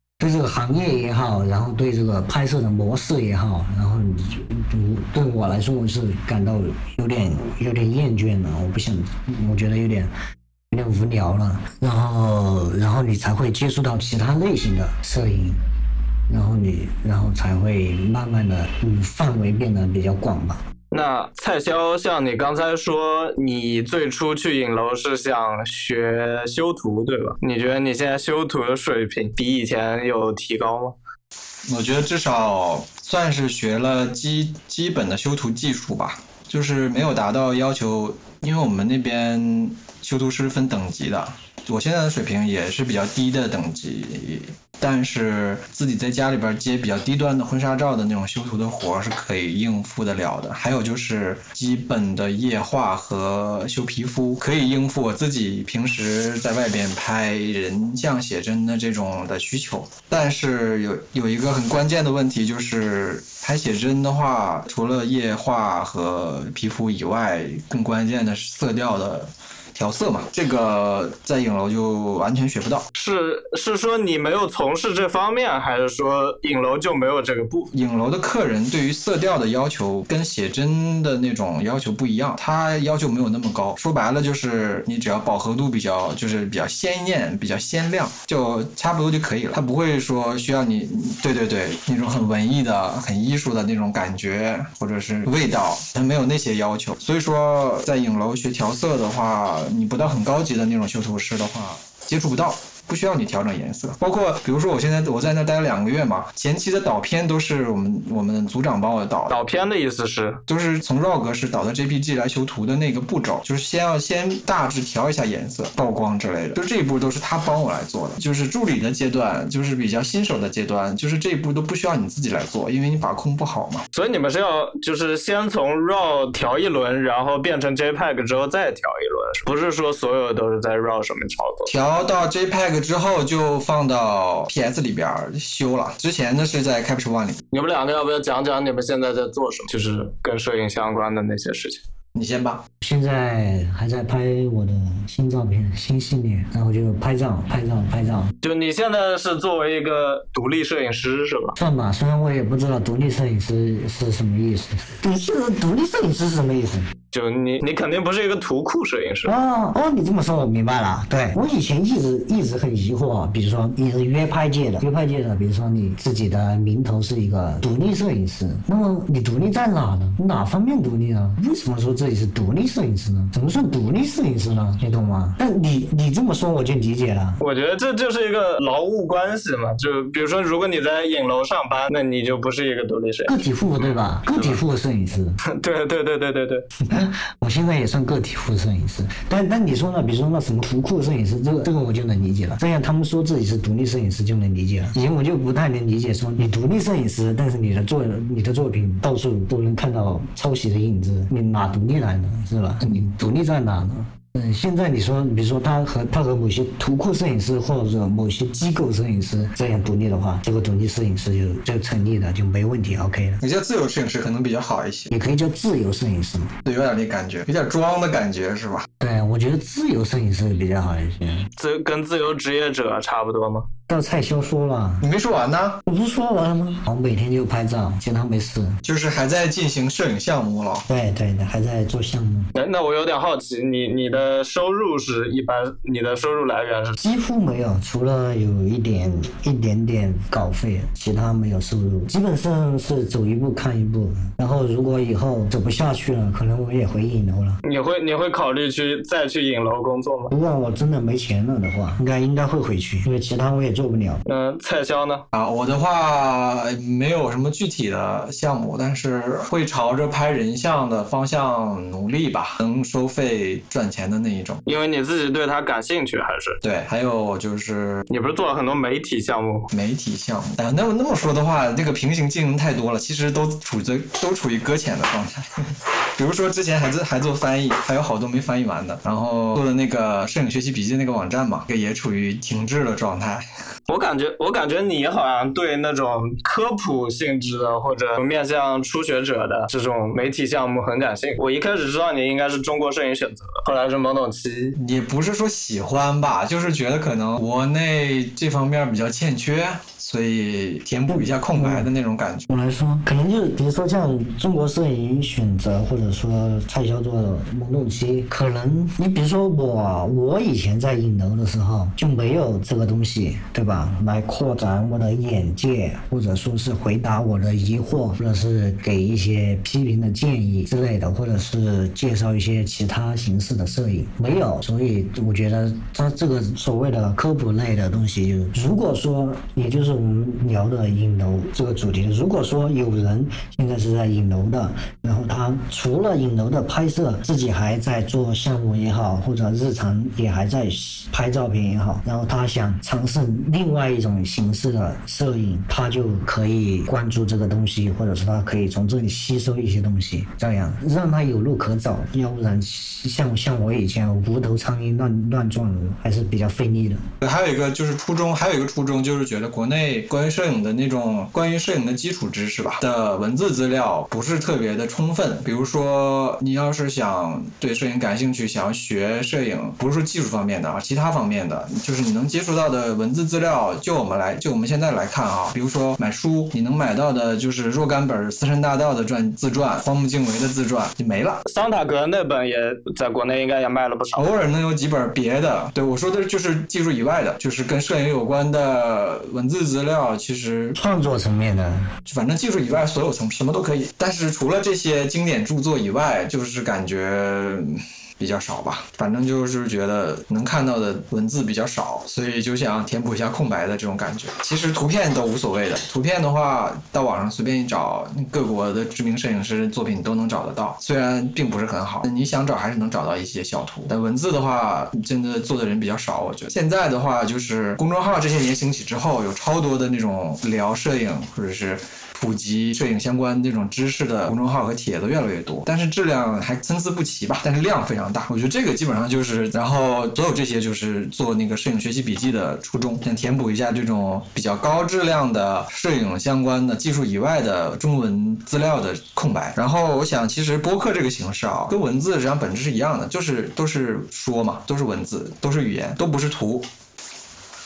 对这个行业也好，然后对这个拍摄的模式也好，然后你就对我来说，我是感到有点有点厌倦了，我不想，我觉得有点有点无聊了，然后然后你才会接触到其他类型的摄影。然后你，然后才会慢慢的，嗯，范围变得比较广吧。那蔡潇，像你刚才说，你最初去影楼是想学修图，对吧？你觉得你现在修图的水平比以前有提高吗？我觉得至少算是学了基基本的修图技术吧，就是没有达到要求，因为我们那边修图师分等级的。我现在的水平也是比较低的等级，但是自己在家里边接比较低端的婚纱照的那种修图的活是可以应付得了的。还有就是基本的液化和修皮肤可以应付我自己平时在外边拍人像写真的这种的需求。但是有有一个很关键的问题就是拍写真的话，除了液化和皮肤以外，更关键的是色调的。调色嘛，这个在影楼就完全学不到。是是说你没有从事这方面，还是说影楼就没有这个部？影楼的客人对于色调的要求跟写真的那种要求不一样，他要求没有那么高。说白了就是你只要饱和度比较，就是比较鲜艳、比较鲜亮，就差不多就可以了。他不会说需要你，对对对，那种很文艺的、很艺术的那种感觉或者是味道，他没有那些要求。所以说在影楼学调色的话。你不到很高级的那种修图师的话，接触不到。不需要你调整颜色，包括比如说我现在我在那待了两个月嘛，前期的导片都是我们我们组长帮我导。导片的意思是，就是从 RAW 格式导到 JPG 来修图的那个步骤，就是先要先大致调一下颜色、曝光之类的，就这一步都是他帮我来做的。就是助理的阶段，就是比较新手的阶段，就是这一步都不需要你自己来做，因为你把控不好嘛。所以你们是要就是先从 RAW 调一轮，然后变成 JPEG 之后再调一轮，不是说所有都是在 RAW 上面操作。调到 JPEG。之后就放到 PS 里边修了，之前呢是在 Capture One 里。你们两个要不要讲讲你们现在在做什么？就是跟摄影相关的那些事情。你先吧。现在还在拍我的新照片、新系列，然后就拍照、拍照、拍照。就你现在是作为一个独立摄影师是吧？算吧，虽然我也不知道独立摄影师是什么意思。独立独立摄影师是什么意思？就你，你肯定不是一个图库摄影师哦哦，你这么说我明白了。对我以前一直一直很疑惑，比如说你是约拍界的，约拍界的，比如说你自己的名头是一个独立摄影师，那么你独立在哪呢？哪方面独立啊？为什么说自己是独立摄影师呢？怎么算独立摄影师呢？你懂吗？那你你这么说我就理解了。我觉得这就是一个劳务关系嘛，就比如说如果你在影楼上班，那你就不是一个独立摄影个体户对吧？个体户摄影师。对对对对对对。我现在也算个体户摄影师，但但你说呢？比如说那什么图库摄影师，这个这个我就能理解了。这样他们说自己是独立摄影师就能理解了。以前我就不太能理解，说你独立摄影师，但是你的作你的作品到处都能看到抄袭的影子，你哪独立来呢？是吧？你独立在哪呢？嗯，现在你说，比如说他和他和某些图库摄影师或者某些机构摄影师这样独立的话，这个独立摄影师就就成立了，就没问题，OK 了。你叫自由摄影师可能比较好一些，也可以叫自由摄影师嘛，对，有点那感觉，有点装的感觉是吧？对，我觉得自由摄影师比较好一些，自跟自由职业者差不多吗？到蔡修说了，你没说完呢？我不是说完了吗？我每天就拍照，其他没事。就是还在进行摄影项目了。对对的，还在做项目。那那我有点好奇，你你的收入是一般，你的收入来源是？几乎没有，除了有一点一点点稿费，其他没有收入。基本上是走一步看一步。然后如果以后走不下去了，可能我也回影楼了。你会你会考虑去再去影楼工作吗？如果我真的没钱。钱了的话，应该应该会回去，因为其他我也做不了。嗯，蔡潇呢？啊，我的话没有什么具体的项目，但是会朝着拍人像的方向努力吧，能收费赚钱的那一种。因为你自己对它感兴趣，还是？对，还有就是你不是做了很多媒体项目？媒体项目，哎呀，那么那么说的话，这个平行竞争太多了，其实都处在都处于搁浅的状态。比如说之前还在还做翻译，还有好多没翻译完的，然后做的那个摄影学习笔记那个网站嘛，也处于停滞的状态。我感觉，我感觉你好像对那种科普性质的或者面向初学者的这种媒体项目很感兴趣。我一开始知道你应该是中国摄影选择，后来是懵懂期。也不是说喜欢吧，就是觉得可能国内这方面比较欠缺。所以填补一下空白的那种感觉。我来说，可能就是比如说像中国摄影选择，或者说蔡肖做的萌动期，可能你比如说我，我以前在影楼的时候就没有这个东西，对吧？来扩展我的眼界，或者说是回答我的疑惑，或者是给一些批评的建议之类的，或者是介绍一些其他形式的摄影，没有。所以我觉得他这个所谓的科普类的东西，就如果说也就是。我们聊的影楼这个主题，如果说有人现在是在影楼的，然后他除了影楼的拍摄，自己还在做项目也好，或者日常也还在拍照片也好，然后他想尝试另外一种形式的摄影，他就可以关注这个东西，或者是他可以从这里吸收一些东西，这样让他有路可走。要不然像像我以前无头苍蝇乱乱撞，还是比较费力的。还有一个就是初衷，还有一个初衷就是觉得国内。关于摄影的那种关于摄影的基础知识吧的文字资料不是特别的充分。比如说，你要是想对摄影感兴趣，想要学摄影，不是说技术方面的啊，其他方面的，就是你能接触到的文字资料，就我们来，就我们现在来看啊，比如说买书，你能买到的就是若干本四山大道的传自传，荒木经惟的自传就没了。桑塔格那本也在国内应该也卖了不少，偶尔能有几本别的。对我说的就是技术以外的，就是跟摄影有关的文字资。资料其实创作层面的，反正技术以外所有层什么都可以。但是除了这些经典著作以外，就是感觉。比较少吧，反正就是觉得能看到的文字比较少，所以就想填补一下空白的这种感觉。其实图片都无所谓的，图片的话到网上随便一找，各国的知名摄影师作品都能找得到，虽然并不是很好，你想找还是能找到一些小图。但文字的话，真的做的人比较少，我觉得。现在的话，就是公众号这些年兴起之后，有超多的那种聊摄影或者是。普及摄影相关那种知识的公众号和帖子越来越多，但是质量还参差不齐吧。但是量非常大，我觉得这个基本上就是，然后所有这些就是做那个摄影学习笔记的初衷，想填补一下这种比较高质量的摄影相关的技术以外的中文资料的空白。然后我想，其实播客这个形式啊，跟文字实际上本质是一样的，就是都是说嘛，都是文字，都是语言，都不是图。